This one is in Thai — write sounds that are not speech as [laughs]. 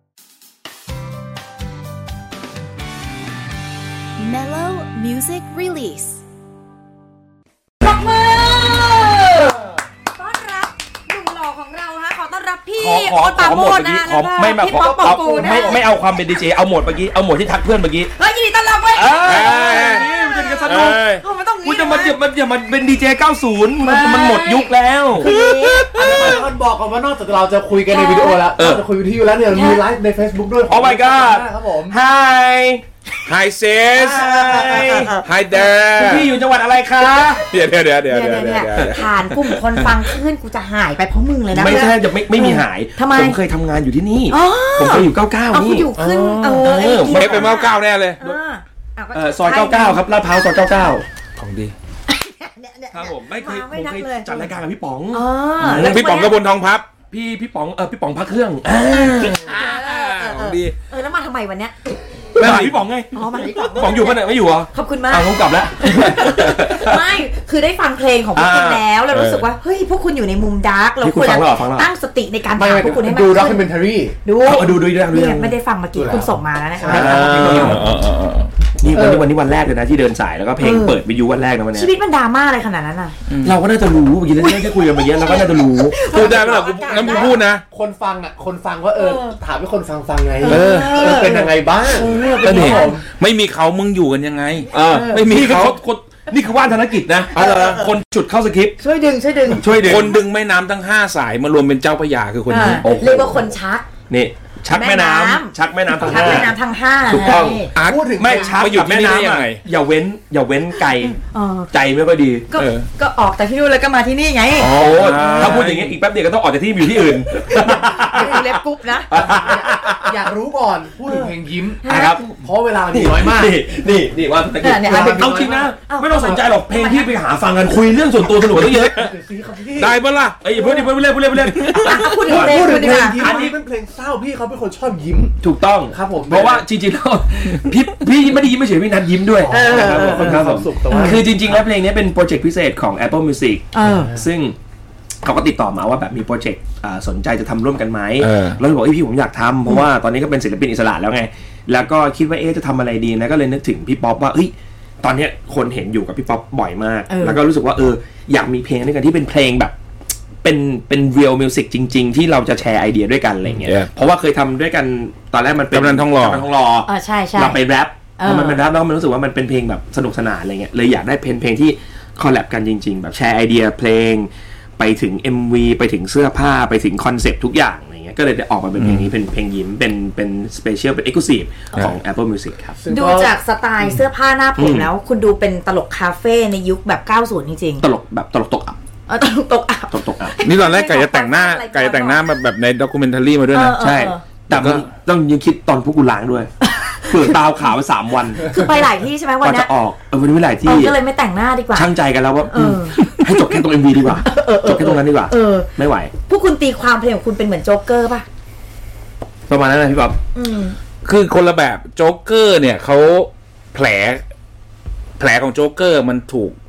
Mellow Music Release ปรบมือ ต้อนรับหนุ่มหล่อของเราฮะขอต้อนรับพี่ ขอขอ โอ๊ต ข ปรา อ โม หมดเมื่อชกี้ นะ ขอ แล้วก็ ไม่มา พี่ ขอ ป๊อปป ขอ องกูลนะ ไม่ไม่เอาความเป็นดีเจเอาโหมดเมื่อกี้เอาโหมดที่ทักเพื่อนเมื่อกี้ เฮ้ยยินดีต้อนรับเว้ย เอ้ยนี่มันจะกันสนุก โอ้มันต้อง คุณ งี้ จะมา นะ เดี๋ยวมันอย่ามันเป็นดีเจ90มันมันหมดยุคแล้ว มันบอกก่อนว่านอกจากเราจะคุยกันในวิดีโอแล้ว เออ เราจะคุยวิทยุแล้วเนี่ยมีไลฟ์ใน Facebook ด้วย Oh my god ครับผม Hi Hi sis Hi Hi there พี่อยู่จังหวัดอะไรคะ เดี๋ยวเดี๋ยวเดี๋ยวเดี๋ยว เนี่ย เดี๋ยว เนี่ย เดี๋ เนี่ย วย เดี๋ยว ผ่านกลุ่มคนฟังคลื่นกูจะหายไปเพราะมึงเลยนะ ไม่ใช่จะไม่ไม่มีหาย ทำไม ผมเคยทำงานอยู่ที่นี่ อ๋อ ผมเคยอยู่ 99 เอา นี่ คุณอยู่ขึ้นเออไอ้ เออ เทปเป็นเมาส์เก้าแน่เลย อ่าอ่ะก็ เอ่อซอย99 ครับลาดพร้าวซอย99 ของดี เนี่ยเนี่ยเนี่ย ครับผมไม่เคย า ผม นับ เคย ล จัดรายการกับพี่ป๋อง อ๋อ แล้ แล้ว ว พี่ป๋องกระบนทองพับ พี่พี่ป๋องเออพี่ป๋องพักเครื่องอ่า ของดี เออแล้วมาทำไมวันเนี้ย ไปหาพี่ป๋องไง อ๋อมาดีกว่า ป๋องอยู่ปะเนี่ยไม่อยู่เหรอ ขอบคุณมาก อ่ะผมกลั [laughs] บแล้ว [laughs] ไม่ คือได้ฟังเพลงของพวกคุณ อ่า แล้ว แล้วรู้สึกว่า เฮ้ย พวกคุณอยู่ในมุมดาร์กเรา นี่คุ คว ณ ร ฟังจะแล้วเหรอฟังแล้วเหรอ ตั้งสติในการ ไม่ ถาม ไม่ พวกคุณให้มาก ดูด็อก ขึ้น เมนทารี ดู เอาดูดูดูดู เนี่ยไม่ได้ฟังเมื่อกี้ ดูแล้ว คุณส่งมาแล้วนะคะ อ่านี่ เอ วัน อ นี้วันนี้วันแรกเลยนะที่เดินสายแล้วก็เพลงเปิดวิทยุวันแรกนะวันเนี้ย ชีวิตมันดราม่าอะไรขนาดนั้นอ่ะ เราก็น่าจะรู้เมื่อกี้เรื่องที่คุยกันมาเยอะเราก็น่าจะรู้ พูดได้ไหมล่ะกูงั้นกูพูดนะ คนฟังอ่ะ คนฟังว่าเออ เออ ถามให้คนฟังฟังไง เออ เออเป็นยังไงบ้าง ก็เนี่ยไม่มีเขามึงอยู่กันยังไง เออไม่มีเขาคนนี่คือว่านธนกิจนะคนจุดเข้าสคริปต์ ช่วยดึง ช่วยดึง ช่วยเด็ก คนดึงแม่น้ำทั้งห้าสายมารวมเป็นเจ้าพระยาคือคน อ่า นี้ เรียกว่าคนชัก นี่ชักแม่น้ แม่น้ำ ำชักแม่น้ำทั้ง ชัก ห้า แม่น้ำทางห้า ถูกต้อง ไ อาร์ต พูดถึง ไม่ชัก มาหยุ กั ด บ แม่ แม่ น้ำ น้ำ ยั อ่ะ งไง อย่าเว้นอย่าเว้นไกล เออ ใจไม่ค่อยดี ก็ เออ ก็ออกจากที่นู่นแล้วก็มาที่นี่ไง โอ้ถ้าพูดอย่างนี้ยอีกแป๊บเดียวก็ต้องออกจากที่อยู่ที่อื่น เป็นเล็บกรุ๊ปนะ อยากรู้ก่อนพูดถึงเพลงยิ้ม อ่ะครับ เพราะเวลามันมีน้อยมาก นี่นี่นี่ว่าตะกี้ เนี่ย เอา เนี่ย จริงนะ เอา ไม่ต้องสนใจหรอกเพลงที่ไปหาฟังกันคุยเรื่องส่วนตัวสนุกกว่าตั้งเยอะ ได้ปะล่ะ ไอ้ยอย่าเพื่อนอย่าเพื่อนเล่นเพื่อนเล่นเพื่อนเล่น อ่ะเอาคุณ พู เพลง ดคุณถึง ดี เพล ก ง ว่า ยิ้ม อันนี้ นี่เป็นเพลงเศร้าพี่เขาเป็นคนชอบยิ้ม ถูกต้อง ครับผม เพราะว่าจริงๆแล้ว [laughs] พี่พี่ไม่ได้ยิ้มไม่เฉยพี่นัดยิ้มด้วย ครับผมคนมีความสุขแต่ว่า คือจริงๆแล้วเพลงนี้เป็นโปรเจกต์พิเศษของ Apple Music เออ ซึ่งเขาก็ติดต่อมาว่าแบบมีโปรเจกต์อ่าสนใจจะทำร่วมกันไหม เออ แล้วเลยบอกเอ้ยพี่ผมอยากทำเพราะว่าตอนนี้ก็เป็นศิลปินอิสระแล้วไง แล้วก็คิดว่าเอ๊ะจะทำอะไรดีนะก็เลยนึกถึงพี่ป๊อปว่าเอ้ยตอนเนี้ยคนเห็นอยู่กับพี่ป๊อปบ่อยมาก เออ แล้วก็รู้สึกว่าเอออยากมีเพลงด้วยกันที่เป็นเพลงแบบ เป็นเป็นเรียลมิวสิกจริง ๆ ที่เราจะแชร์ไอเดียด้วยกันอะไรเงี้ย Yeah เพราะว่าเคยทำด้วยกันตอนแรกมันเป็น กำนันทองหล่อ กำนันทองหล่อ เออใช่ใช่ เราไปแรป เอพออมันเป็นแรปแล้วมันรู้สึกว่ามันเป็นเพลงแบบสนุกสนานอะไรเงี้ยเลยอยากได้เพลงเพลงที่คอลแลบกันจริง ๆ แบบแชร์ไอเดียเพลง ไปถึง MV ไปถึงเสื้อผ้าไปถึงคอนเซปต์ทุกอย่างอะไรเงี้ยก็เลยได้ออกมาเป็นเพลงนี้เป็นเพลงยิ้มเป็นเป็นสเปเชียลเป็นเอกลูซีฟของ Apple Music ครับ ซึ่ง ดู ก็ จากสไตล์เสื้อผ้าหน้าผม อืม แล้ว คุณดูเป็นตลกคาเฟ่ในยุคแบบ 90 จริง ตลกแบบตลกตกอับ ๆเออตลกตกอับ ตลกตกอับ นี่ตอนแรกไก่จะแต่งหน้าไก่จะแต่งหน้ามาแบบในด็อกิเมนทารีมาด้วยนะ เออ ใช่ แต่มันต้องยังคิดตอนพวกกูล้างด้วยเปลือกตาขาวไปสามวัน คือไปหลายที่ใช่ไหม ก วัน ว่า เนี้ จะ ย ออกเออวันนี้ไม่หลาย เอ ที่ อก็เลยไม่แต่งหน้าดีกว่า ช่างใจกันแล้วว่าอืม เออ ให้จบแค่ตรง MV ดีกว่าจบแค่ตรงนั้นดีกว่า เออ ไม่ไหว พวกคุณตีความเพลงของคุณเป็นเหมือนโจ๊กเกอร์ป่ะ ประมาณนั้นนะพี่ป๊อป อืม คือคนละแบบโจ๊กเกอร์เนี่ยเขาแผล แผลของโจ๊กเกอร์มันถูก